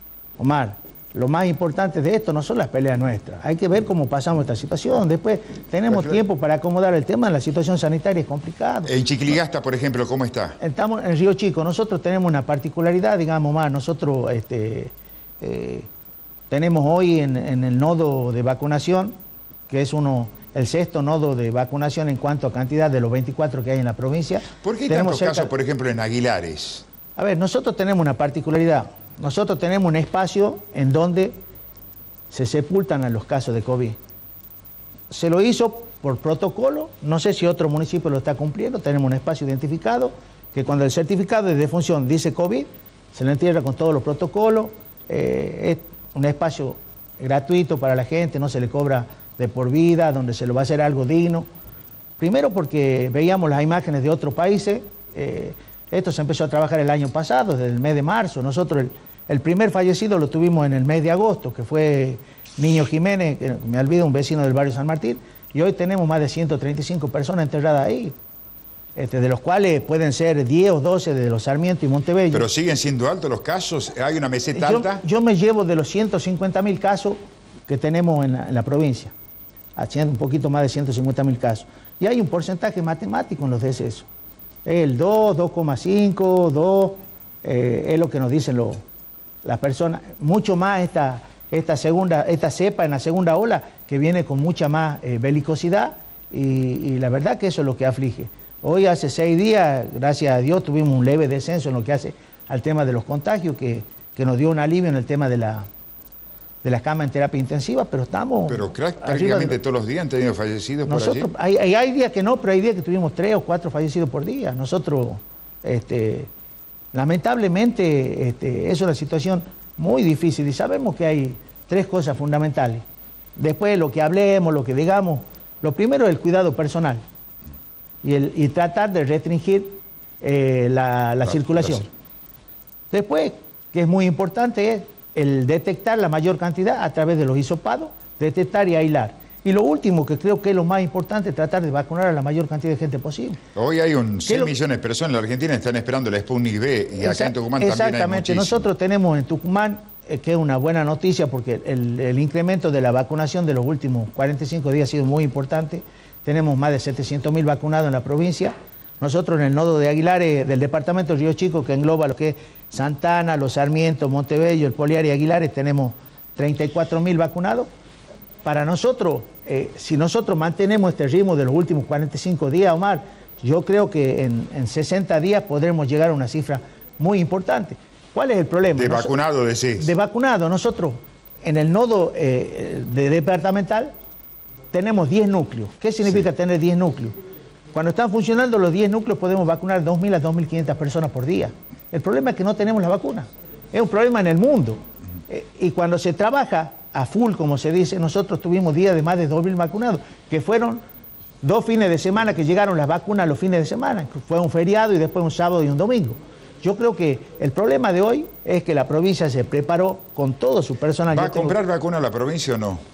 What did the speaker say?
Omar, lo más importante de esto no son las peleas nuestras. Hay que ver cómo pasamos esta situación. Después tenemos tiempo para acomodar el tema. La situación sanitaria es complicada. En Chiquiligasta, por ejemplo, ¿cómo está? Estamos en Río Chico. Nosotros tenemos una particularidad, digamos más. Nosotros este, eh, tenemos hoy en, el nodo de vacunación, que es uno el sexto nodo de vacunación en cuanto a cantidad de los 24 que hay en la provincia. ¿Por qué hay tantos casos, por ejemplo, en Aguilares? A ver, nosotros tenemos una particularidad. Nosotros tenemos un espacio en donde se sepultan a los casos de COVID. Se lo hizo por protocolo, no sé si otro municipio lo está cumpliendo, tenemos un espacio identificado que cuando el certificado de defunción dice COVID, se le entierra con todos los protocolos, eh, es un espacio gratuito para la gente, no se le cobra de por vida, donde se lo va a hacer algo digno. Primero porque veíamos las imágenes de otros países, eh, esto se empezó a trabajar el año pasado, desde el mes de marzo, nosotros el, el primer fallecido lo tuvimos en el mes de agosto, que fue Niño Jiménez, que me olvido, un vecino del barrio San Martín, y hoy tenemos más de 135 personas enterradas ahí, este, de los cuales pueden ser 10 o 12 de los Sarmiento y Montebello. Pero siguen siendo altos los casos, hay una meseta alta. Yo me llevo de los 150 mil casos que tenemos en la, provincia, haciendo un poquito más de 150 mil casos. Y hay un porcentaje matemático en los decesos. El 2, 2,5, 2, es lo que nos dicen los las personas, mucho más esta, esta, segunda, esta cepa en la segunda ola que viene con mucha más eh, belicosidad y, la verdad que eso es lo que aflige. Hoy hace seis días, gracias a Dios, tuvimos un leve descenso en lo que hace al tema de los contagios, que, nos dio un alivio en el tema de la, de las camas en terapia intensiva, pero estamos... Pero prácticamente todos los días han tenido fallecidos nosotros, por allí. Hay, hay, días que no, pero hay días que tuvimos tres o cuatro fallecidos por día. Nosotros, este, Lamentablemente, este, es una situación muy difícil y sabemos que hay tres cosas fundamentales. Después, lo que hablemos, lo que digamos, lo primero es el cuidado personal y, el, tratar de restringir eh, la, circulación. Después, que es muy importante, es el detectar la mayor cantidad a través de los hisopados, detectar y aislar. Y lo último, que creo que es lo más importante, tratar de vacunar a la mayor cantidad de gente posible. Hoy hay un 100 millones de personas en la Argentina que están esperando la Sputnik B y acá en Tucumán también Exactamente, nosotros tenemos en Tucumán, eh, que es una buena noticia porque el, incremento de la vacunación de los últimos 45 días ha sido muy importante. Tenemos más de 700 mil vacunados en la provincia. Nosotros en el nodo de Aguilares del departamento Río Chico, que engloba lo que es Santana, Los Sarmientos, Montebello, el Poliar y Aguilares, tenemos 34 mil vacunados para nosotros, eh, si nosotros mantenemos este ritmo de los últimos 45 días, Omar, yo creo que en, 60 días podremos llegar a una cifra muy importante. ¿Cuál es el problema? De vacunado, decís. De vacunado. Nosotros, en el nodo eh, de departamental, tenemos 10 núcleos. ¿Qué significa tener 10 núcleos? Cuando están funcionando los 10 núcleos podemos vacunar 2.000 a 2.500 personas por día. El problema es que no tenemos la vacuna. Es un problema en el mundo. Eh, y cuando se trabaja a full, como se dice, nosotros tuvimos días de más de 2.000 vacunados, que fueron dos fines de semana que llegaron las vacunas los fines de semana, fue un feriado y después un sábado y un domingo. Yo creo que el problema de hoy es que la provincia se preparó con todo su personal. ¿Va a comprar vacuna la provincia o no?